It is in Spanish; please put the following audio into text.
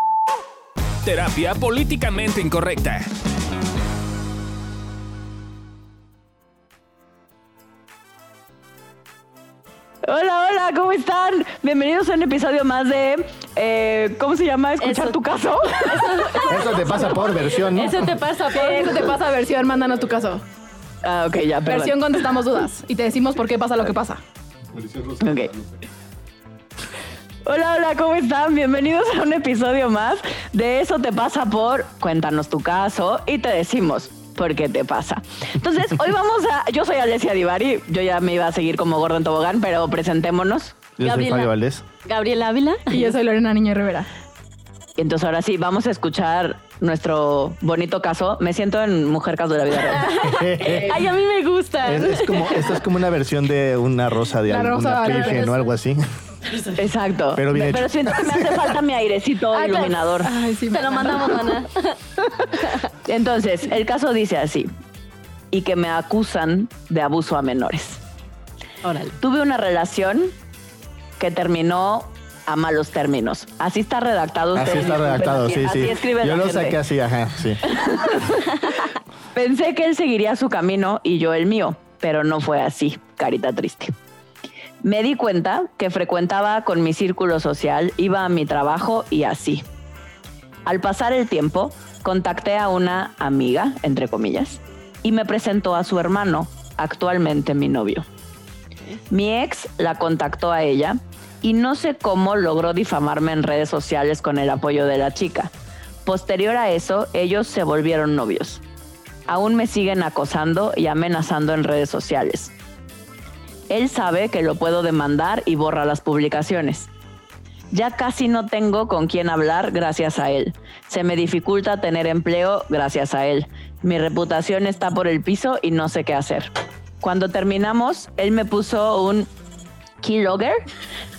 terapia políticamente incorrecta. Hola, hola, ¿cómo están? Bienvenidos a un episodio más de. eh, ¿Cómo se llama? Escuchar Eso. tu caso. Eso te pasa por versión, ¿no? Eso te pasa, por- eso te pasa versión, mándanos tu caso. ah, ok, ya, perdón. Versión contestamos dudas y te decimos por qué pasa lo que pasa. Ok. Hola, hola, ¿cómo están? Bienvenidos a un episodio más de Eso te pasa por Cuéntanos tu caso y te decimos por qué te pasa. Entonces, hoy vamos a... Yo soy Alessia Divari, yo ya me iba a seguir como gordo en tobogán, pero presentémonos. Yo soy Gabriela. Fabio Valdés. Gabriel Ávila. Y yo soy Lorena Niño Rivera. Y entonces ahora sí, vamos a escuchar nuestro bonito caso. Me siento en Mujer Caso de la Vida Real. es, Ay, a mí me gusta. es como, esta es como una versión de una rosa de La alguna rosa de la virgen o algo así. Exacto. Pero bien hecho. Pero siento que me hace falta mi airecito Ay, pues. claro. iluminador. Ay, sí, Te lo mandamos, Ana. Entonces, el caso dice así. Y que me acusan de abuso a menores. Órale. Tuve una relación que terminó a malos términos. Así está redactado. Así ustedes está disculpen redactado, aquí. sí, Así sí. escribe Yo la lo gente. saqué así, ajá, sí. Pensé que él seguiría su camino y yo el mío, pero no fue así, carita triste. Me di cuenta que frecuentaba con mi círculo social, iba a mi trabajo y así. Al pasar el tiempo, contacté a una amiga, entre comillas, y me presentó a su hermano, actualmente mi novio. Mi ex la contactó a ella y no sé cómo logró difamarme en redes sociales con el apoyo de la chica. Posterior a eso, ellos se volvieron novios aún me siguen acosando y amenazando en redes sociales. Él sabe que lo puedo demandar y borra las publicaciones. Ya casi no tengo con quién hablar gracias a él. Se me dificulta tener empleo gracias a él. Mi reputación está por el piso y no sé qué hacer. Cuando terminamos, él me puso un keylogger.